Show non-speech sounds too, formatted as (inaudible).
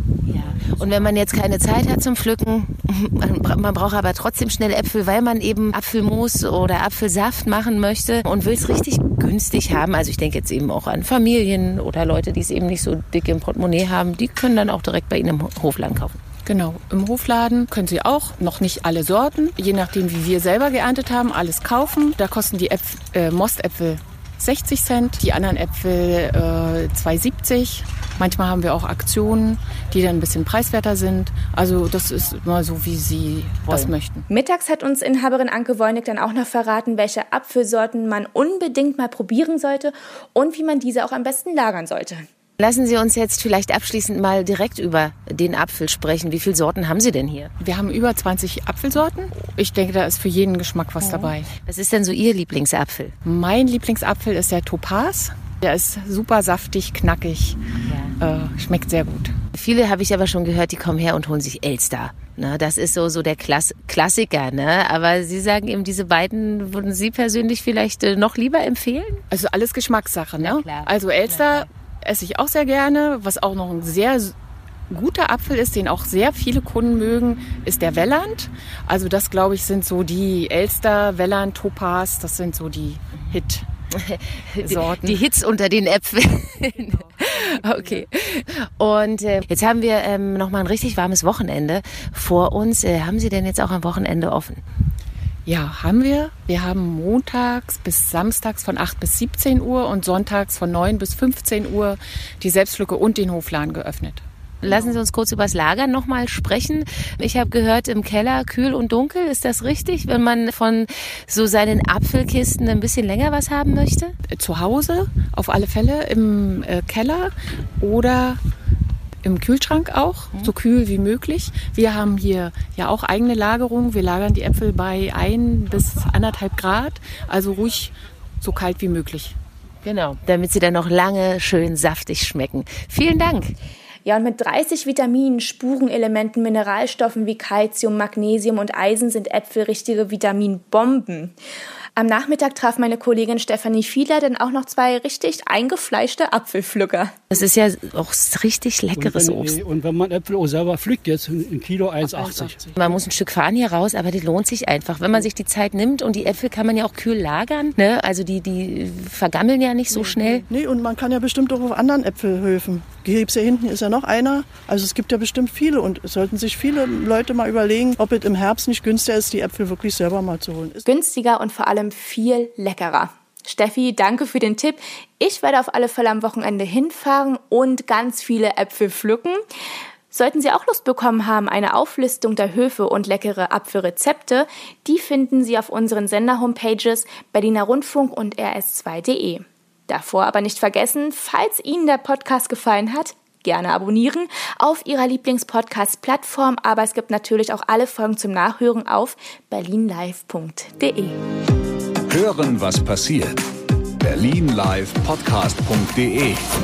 Und wenn man jetzt keine Zeit hat zum Pflücken, (laughs) man braucht aber trotzdem schnell Äpfel, weil man eben Apfelmus oder Apfelsaft machen möchte und will es richtig günstig haben. Also ich denke jetzt eben auch an Familien oder Leute, die es eben nicht so dick im Portemonnaie haben, die können dann auch direkt bei Ihnen im Hofladen kaufen. Genau, im Hofladen können Sie auch noch nicht alle Sorten, je nachdem wie wir selber geerntet haben, alles kaufen. Da kosten die Äpfel, äh, Mostäpfel 60 Cent, die anderen Äpfel äh, 2,70. Manchmal haben wir auch Aktionen, die dann ein bisschen preiswerter sind. Also das ist mal so, wie Sie Voll. das möchten. Mittags hat uns Inhaberin Anke Wollnick dann auch noch verraten, welche Apfelsorten man unbedingt mal probieren sollte und wie man diese auch am besten lagern sollte. Lassen Sie uns jetzt vielleicht abschließend mal direkt über den Apfel sprechen. Wie viele Sorten haben Sie denn hier? Wir haben über 20 Apfelsorten. Ich denke, da ist für jeden Geschmack was dabei. Was ist denn so Ihr Lieblingsapfel? Mein Lieblingsapfel ist der Topaz. Der ist super saftig, knackig, ja. äh, schmeckt sehr gut. Viele habe ich aber schon gehört, die kommen her und holen sich Elster. Ne, das ist so, so der Klass Klassiker. Ne? Aber Sie sagen eben, diese beiden würden Sie persönlich vielleicht äh, noch lieber empfehlen? Also alles Geschmackssache. Ne? Also Elster esse ich auch sehr gerne. Was auch noch ein sehr guter Apfel ist, den auch sehr viele Kunden mögen, ist der Welland. Also das, glaube ich, sind so die Elster, Welland, Topaz, das sind so die Hit. (laughs) Sorten. Die, Hits unter den Äpfeln. (laughs) okay. Und äh, jetzt haben wir ähm, noch mal ein richtig warmes Wochenende vor uns. Äh, haben Sie denn jetzt auch am Wochenende offen? Ja, haben wir. Wir haben montags bis samstags von 8 bis 17 Uhr und sonntags von 9 bis 15 Uhr die Selbstlücke und den Hofladen geöffnet. Lassen Sie uns kurz über das Lagern nochmal sprechen. Ich habe gehört, im Keller kühl und dunkel. Ist das richtig, wenn man von so seinen Apfelkisten ein bisschen länger was haben möchte? Zu Hause auf alle Fälle im äh, Keller oder im Kühlschrank auch, so kühl wie möglich. Wir haben hier ja auch eigene Lagerung. Wir lagern die Äpfel bei ein bis anderthalb Grad, also ruhig so kalt wie möglich. Genau, damit sie dann noch lange schön saftig schmecken. Vielen Dank. Ja, und mit 30 Vitaminen, Spurenelementen, Mineralstoffen wie Calcium, Magnesium und Eisen sind Äpfel richtige Vitaminbomben. Am Nachmittag traf meine Kollegin Stefanie Fiedler dann auch noch zwei richtig eingefleischte Apfelpflücker. Das ist ja auch richtig leckeres und wenn, Obst. Und wenn man Äpfel auch selber pflückt, jetzt ein Kilo 1,80. Man muss ein Stück fahren hier raus, aber das lohnt sich einfach, wenn man sich die Zeit nimmt. Und die Äpfel kann man ja auch kühl lagern. Ne? Also die, die vergammeln ja nicht so schnell. Nee, und man kann ja bestimmt auch auf anderen Äpfelhöfen. Hier gibt's ja hinten ist ja noch einer. Also es gibt ja bestimmt viele und es sollten sich viele Leute mal überlegen, ob es im Herbst nicht günstiger ist, die Äpfel wirklich selber mal zu holen. Ist Günstiger und vor allem viel leckerer. Steffi, danke für den Tipp. Ich werde auf alle Fälle am Wochenende hinfahren und ganz viele Äpfel pflücken. Sollten Sie auch Lust bekommen haben, eine Auflistung der Höfe und leckere Apfelrezepte, die finden Sie auf unseren Sender-Homepages Berliner Rundfunk und rs2.de. Davor aber nicht vergessen, falls Ihnen der Podcast gefallen hat, gerne abonnieren auf Ihrer Lieblingspodcast-Plattform, aber es gibt natürlich auch alle Folgen zum Nachhören auf berlinlive.de. Hören, was passiert. Berlinlivepodcast.de.